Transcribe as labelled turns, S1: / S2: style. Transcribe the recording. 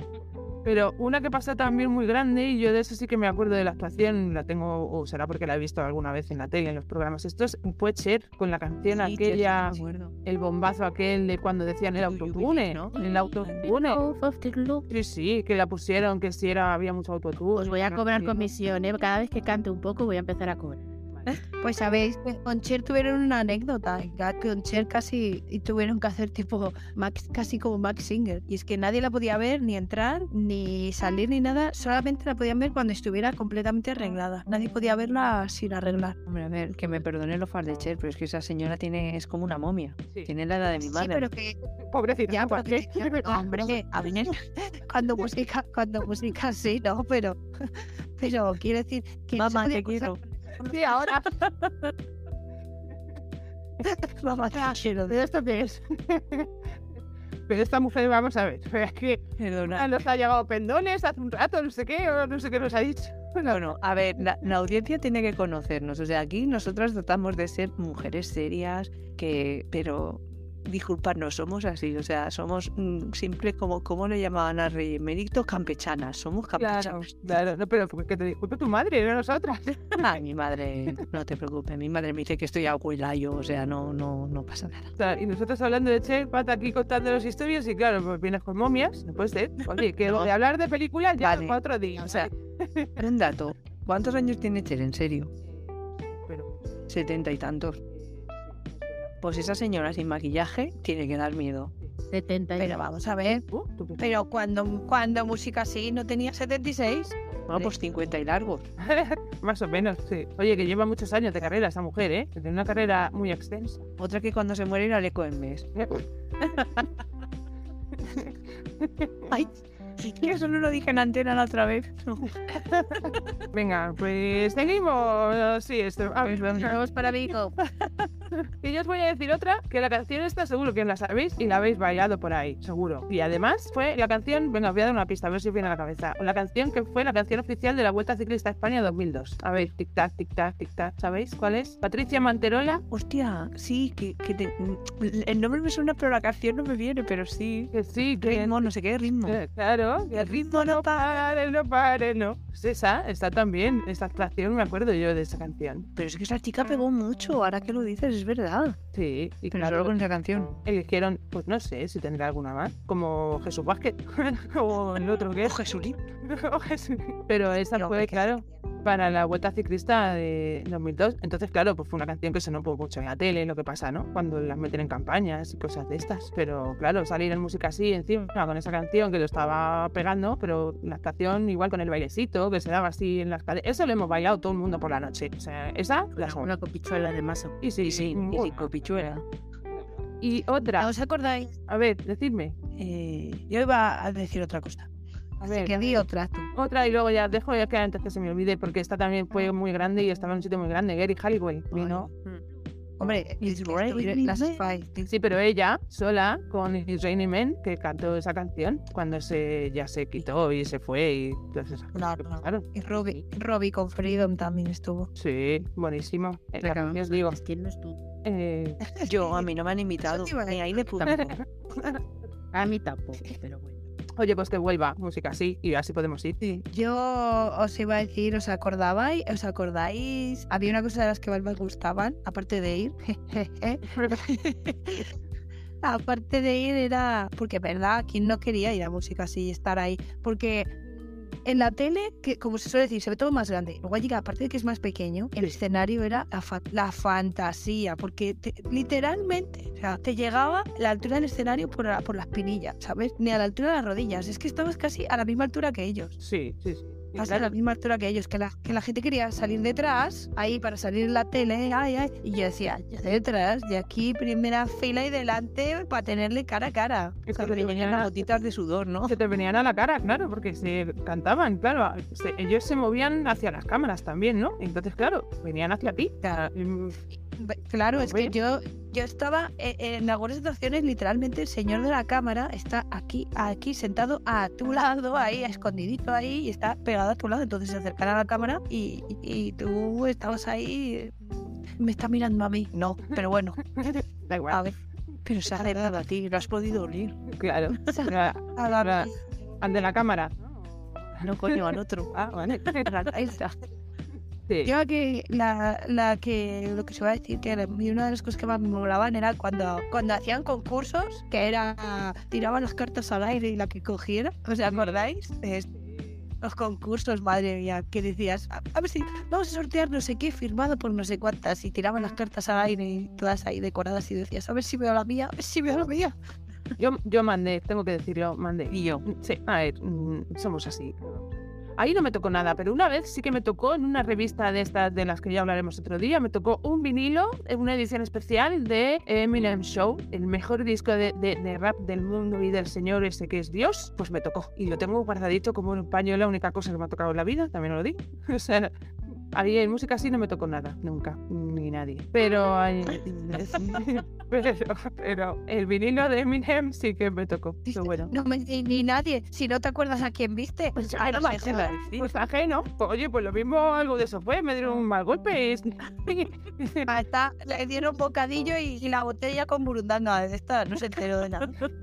S1: Pero una que pasa también muy grande, y yo de eso sí que me acuerdo de la actuación, la tengo, o será porque la he visto alguna vez en la tele, en los programas estos, fue Cher con la canción
S2: Sí, tío, sí,
S1: aquella,
S2: me acuerdo.
S1: el bombazo aquel de cuando decían el
S2: Do you believe,
S1: autotune,
S2: ¿no?
S1: El autotune.
S3: Off of the loop.
S1: Sí, sí, que la pusieron, que si era, había mucho autotune.
S3: Os pues voy a
S1: ¿no?
S3: cobrar
S1: Sí.
S3: comisión, ¿eh? Cada vez que cante un poco voy a empezar a cobrar.
S4: Pues sabéis, que con Cher tuvieron una anécdota. que Con Cher casi y tuvieron que hacer tipo Max, casi como Max Singer. Y es que nadie la podía ver, ni entrar, ni salir, ni nada. Solamente la podían ver cuando estuviera completamente arreglada. Nadie podía verla sin arreglar.
S2: Hombre, a ver, que me perdonen los fans de Cher, pero es que esa señora tiene, es como una momia.
S1: Sí.
S2: Tiene la edad de mi madre.
S4: Sí, pero que
S1: Pobrecita.
S4: ya,
S1: ¿para
S4: pero que
S1: qué?
S4: tenía- hombre, a ver, Eh, cuando música, cuando música sí, no, pero, pero quiero decir que no se
S2: Mamá, te
S4: podía
S2: quiero.
S1: Sí, ahora.
S4: pasar- mamá, te quiero.
S3: Pero esto qué es?
S1: Pero esta mujer, vamos a ver, es que
S2: Perdona.
S1: ah, nos ha llegado pendones hace un rato, no sé qué, o no sé qué nos ha dicho.
S2: Bueno, a ver, la, la audiencia tiene que conocernos. O sea, aquí nosotras tratamos de ser mujeres serias, que, pero disculpadnos, somos así. O sea, somos mm, simples como, ¿cómo le llamaban a Rey Emérito? Campechanas. Somos campechanas.
S1: Claro, no, pero que te disculpe tu madre, no nosotras.
S2: Ay, mi madre, no te preocupes, mi madre me dice que estoy a yo, o sea, no, no, no pasa nada.
S1: Ta- Y nosotros hablando de Che, Pata aquí contando las historias y claro, pues vienes con momias, no puede ser. Oye, que
S2: No.
S1: de hablar de películas ya
S2: Vale.
S1: para otro día,
S2: O sea, pero un dato, ¿cuántos años tiene Cher, en serio?
S1: pero...
S2: Setenta y tantos. Pues esa señora sin maquillaje tiene que dar miedo.
S3: 70 y-
S4: Pero vamos a ver.
S1: Uh, tú qué-
S4: Pero cuando, cuando música sí no tenía 76.
S2: Bueno, pues 50 y largos.
S1: Más o menos, sí. Oye, que lleva muchos años de carrera esa mujer, ¿eh? Que Tiene una carrera muy extensa.
S2: Otra que cuando se muere irá al eco en mes. Ay, eso no lo dije en antena la otra vez.
S1: Venga, pues seguimos. Sí, esto. A
S2: Pues
S1: ver,
S3: Vamos para Vigo.
S1: Y yo os voy a decir otra, que la canción esta seguro que la sabéis y la habéis bailado por ahí, seguro. Y además fue la canción, venga, os voy a dar una pista, a ver si os viene a la cabeza. La canción que fue la canción oficial de la Vuelta Ciclista a España 2002. A ver, tic-tac, tic-tac, tic-tac, ¿sabéis cuál es? Patricia Manterola,
S2: Hostia, sí, que, que te- el nombre me suena, pero la canción no me viene, pero sí.
S1: que sí, que...
S2: Ritmo, no sé qué, ritmo.
S1: eh, Claro, que el ritmo no pare, no pare, no. Pues esa, está también, esa actuación me acuerdo yo de esa canción.
S2: Pero es que esa chica pegó mucho, ahora que lo dices, es verdad.
S1: Sí, y
S2: Pero
S1: claro,
S2: solo con esa canción.
S1: eligieron, pues no sé si tendrá alguna más, como Jesús Vázquez, o el otro que
S2: Oh,
S1: es.
S2: Jesulín.
S1: Pero esa
S4: Yo,
S1: fue,
S4: es que-
S1: claro, para la Vuelta Ciclista de 2002. Entonces, claro, pues fue una canción que sonó por mucho en la tele, lo que pasa, ¿no? Cuando las meten en campañas y cosas de estas. Pero, claro, salir en música así, encima, con esa canción que lo estaba pegando, pero la actuación igual con el bailecito que se daba así en las calles. Eso lo hemos bailado todo el mundo por la noche. O sea, esa, la segunda.
S3: Una copichuela de masa.
S1: Y sí,
S2: Y sí, y
S1: muy-
S2: sí, copichuela.
S1: Y otra,
S4: ¿No os acordáis?
S1: a ver, decidme.
S4: Eh, yo iba a decir otra cosa.
S1: A
S4: Así
S1: ver.
S4: que di otra tú.
S1: Otra y luego ya dejo ya que antes que se me olvide porque esta también fue muy grande y estaba en un sitio muy grande, Gary Halliwell vino.
S4: Hombre,
S2: It's
S4: es que
S2: raining
S4: estuvieron las
S2: men.
S4: Spice.
S1: Sí, pero ella sola con It's Raining Men que cantó esa canción cuando se ya se quitó y se fue y todas esas cosas que
S4: Claro.
S1: pasaron.
S4: Y Robbie, Robbie con Freedom también estuvo.
S1: Sí, buenísimo. Eh, la
S3: Acabamos.
S1: que os digo.
S3: Es que no es tú.
S1: eh,
S2: Yo, a mí no me han invitado.
S4: Eso te iba a
S2: Ni ahí le puse.
S3: Tampoco. A mí tampoco, pero bueno.
S1: oye, pues que vuelva música así y así podemos ir.
S4: Sí, yo os iba a decir, ¿os acordabais? ¿Os acordáis? Había una cosa de las que más me gustaban, aparte de ir. jejeje. aparte de ir era. Porque, ¿verdad? ¿Quién no quería ir a música así y estar ahí? Porque. En la tele, que como se suele decir, se ve todo más grande. Luego allí, aparte de que es más pequeño, el escenario era la, fa- la fantasía, porque te- literalmente, o sea, te llegaba la altura del escenario por, la- por las pinillas, ¿sabes? Ni a la altura de las rodillas, es que estabas casi a la misma altura que ellos
S1: Sí, sí, sí. Y
S4: casi a
S1: claro,
S4: la misma altura que ellos, que la, que la gente quería salir detrás, ahí para salir en la tele, ay, ay, y yo decía, yo detrás, de aquí, primera fila y delante, para tenerle cara a cara.
S1: Es que
S4: Cuando le
S1: te
S4: venían
S1: venían
S4: las
S1: a-
S4: gotitas de sudor, ¿no?
S1: se te venían a la cara, claro, porque se cantaban, claro. se- ellos se movían hacia las cámaras también, ¿no? Entonces, claro, venían hacia ti.
S4: Claro.
S1: Mm,
S4: Ve- Claro, es que
S1: Hombre.
S4: yo, yo estaba eh, en algunas situaciones, literalmente el señor de la cámara está aquí, aquí sentado a tu lado, ahí, escondidito ahí, y está pegado a tu lado, entonces se acercan a la cámara y, y- y tú estabas ahí, eh, me está mirando a mí, no, pero bueno,
S1: Da igual,
S4: a ver. Pero se ha acercado a ti, lo has podido oler.
S1: claro. Ahora- ahora, Al de la cámara.
S4: No, coño, al otro.
S1: Ah, vale. Sí.
S4: Yo la que, la, la que, lo que se iba a decir, que era- y una de las cosas que más me molaban era cuando, cuando hacían concursos, que era, tiraban las cartas al aire y la que cogiera, ¿os acordáis? Es- los concursos, madre mía, que decías, a, a ver si vamos a sortear no sé qué firmado por no sé cuántas, y tiraban las cartas al aire y todas ahí decoradas y decías, a ver si veo la mía, a ver si veo la mía.
S1: Yo, yo mandé, tengo que decirlo, mandé.
S2: Y yo.
S1: Sí, a ver, mm, somos así. Ahí no me tocó nada, pero una vez sí que me tocó en una revista de estas de las que ya hablaremos otro día, me tocó un vinilo, en una edición especial de Eminem Show, el mejor disco de, de- de rap del mundo y del señor ese que es Dios, pues me tocó. Y lo tengo guardadito como un paño, la única cosa que me ha tocado en la vida, también lo digo. O sea, a mí en música así no me tocó nada, nunca, ni nadie. Pero, ay, pero, pero el vinilo de Eminem sí que me tocó. Pero bueno.
S4: No me ni, ni nadie, si no te acuerdas a quién viste. Pues,
S1: Ay, no me jodas.
S2: ¿eh?
S1: Pues ajeno. Pues, Oye, pues lo mismo algo de eso fue. Me dieron un mal golpe. y es-
S4: Ah, está, le dieron bocadillo y, y la botella con burundanga. Esta no se enteró de nada.